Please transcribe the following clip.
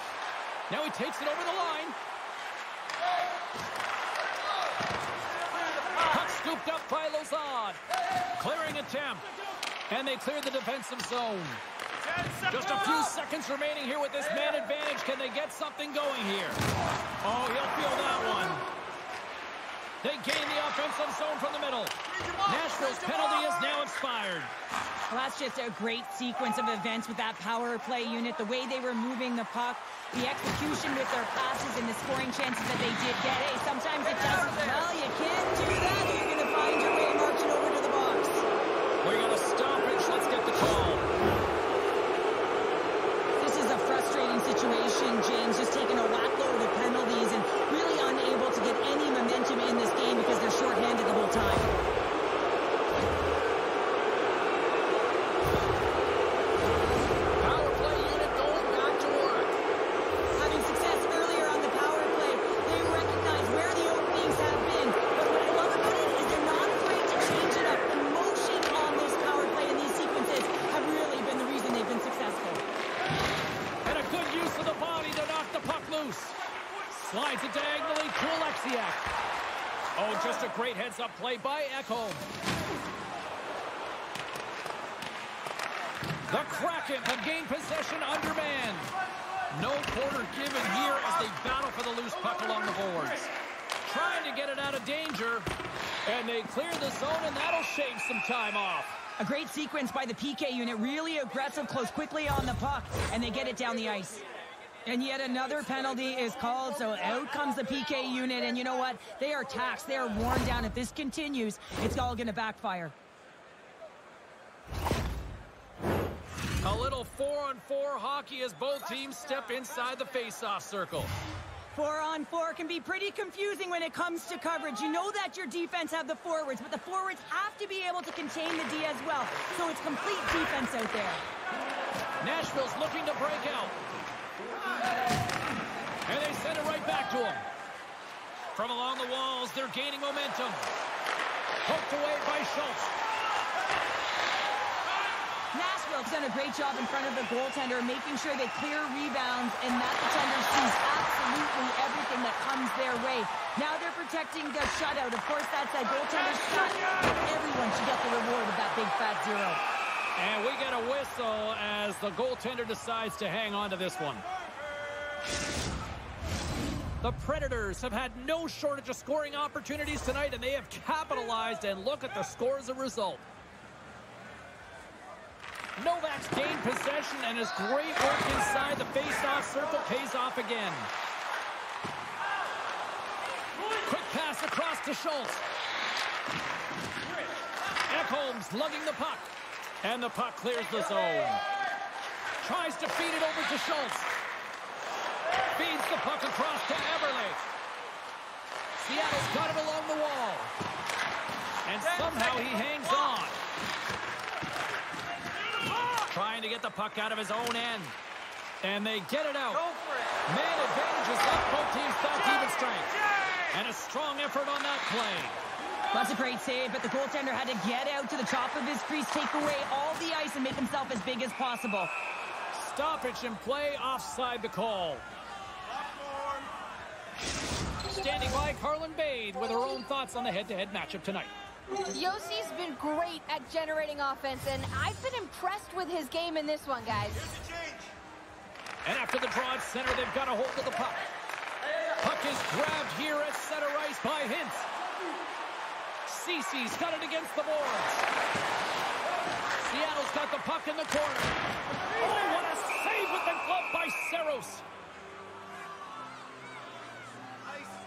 Now he takes it over the line. Puck scooped up by Lauzon. Clearing attempt. And they clear the defensive zone. Just a few seconds remaining here with this man advantage. Can they get something going here? Oh, he'll feel that one. They gain the offensive zone from the middle. Nashville's penalty is now expired. Well, that's just a great sequence of events with that power play unit, the way they were moving the puck, the execution with their passes, and the scoring chances that they did get. Hey, sometimes it doesn't. Well, you can't do that. You're going to find your way marching over to the box. We're going to stoppage. Let's get the call. This is a frustrating situation, James, just taking a whackload of penalties and really unable to get any momentum in this game because they're shorthanded the whole time. Power play unit going back to work. Having success earlier on the power play, they recognize where the openings have been. But what I love about it is they're not afraid to change it up. The motion on this power play and these sequences have really been the reason they've been successful. And a good use of the body to knock the puck loose. Slides it diagonally to Oleksiak. Oh, just a great heads-up play by Ekholm. The Kraken have gained possession undermanned. No quarter given here as they battle for the loose puck along the boards. Trying to get it out of danger. And they clear the zone, and that'll shave some time off. A great sequence by the PK unit, really aggressive, close quickly on the puck, and they get it down the ice. And yet another penalty is called, so out comes the PK unit, and you know what? They are taxed, they are worn down. If this continues, it's all going to backfire. A little four-on-four hockey as both teams step inside the face-off circle. Four on four can be pretty confusing when it comes to coverage. You know that your defense have the forwards, but the forwards have to be able to contain the D as well. So it's complete defense out there. Nashville's looking to break out. And they send it right back to him. From along the walls, they're gaining momentum. Poked away by Schultz. Nashville's done a great job in front of the goaltender, making sure they clear rebounds and that defender sees absolutely everything that comes their way. Now they're protecting the shutout. Of course, that's a goaltender's shot. Everyone should get the reward of that big fat zero. And we get a whistle as the goaltender decides to hang on to this one. The Predators have had no shortage of scoring opportunities tonight, and they have capitalized, and look at the score as a result. Novak's gained possession, and his great work inside the face-off circle pays off again. Quick pass across to Schultz. Ekholm's lugging the puck. And the puck clears the zone. Tries to feed it over to Schultz. Feeds the puck across to Eberle. Seattle's got him along the wall. And somehow he hangs on. Trying to get the puck out of his own end. And they get it out. Man advantages left both teams back even strength. And a strong effort on that play. That's a great save, but the goaltender had to get out to the top of his crease, take away all the ice, and make himself as big as possible. Stoppage and play offside the call. Standing by, Carlin Bade with her own thoughts on the head-to-head matchup tonight. Josi's been great at generating offense, and I've been impressed with his game in this one, guys. And after the draw at center, they've got a hold of the puck. Puck is grabbed here at center ice by Hintz. Ceci's got it against the boards. Seattle's got the puck in the corner. Oh, what a save with the glove by Saros.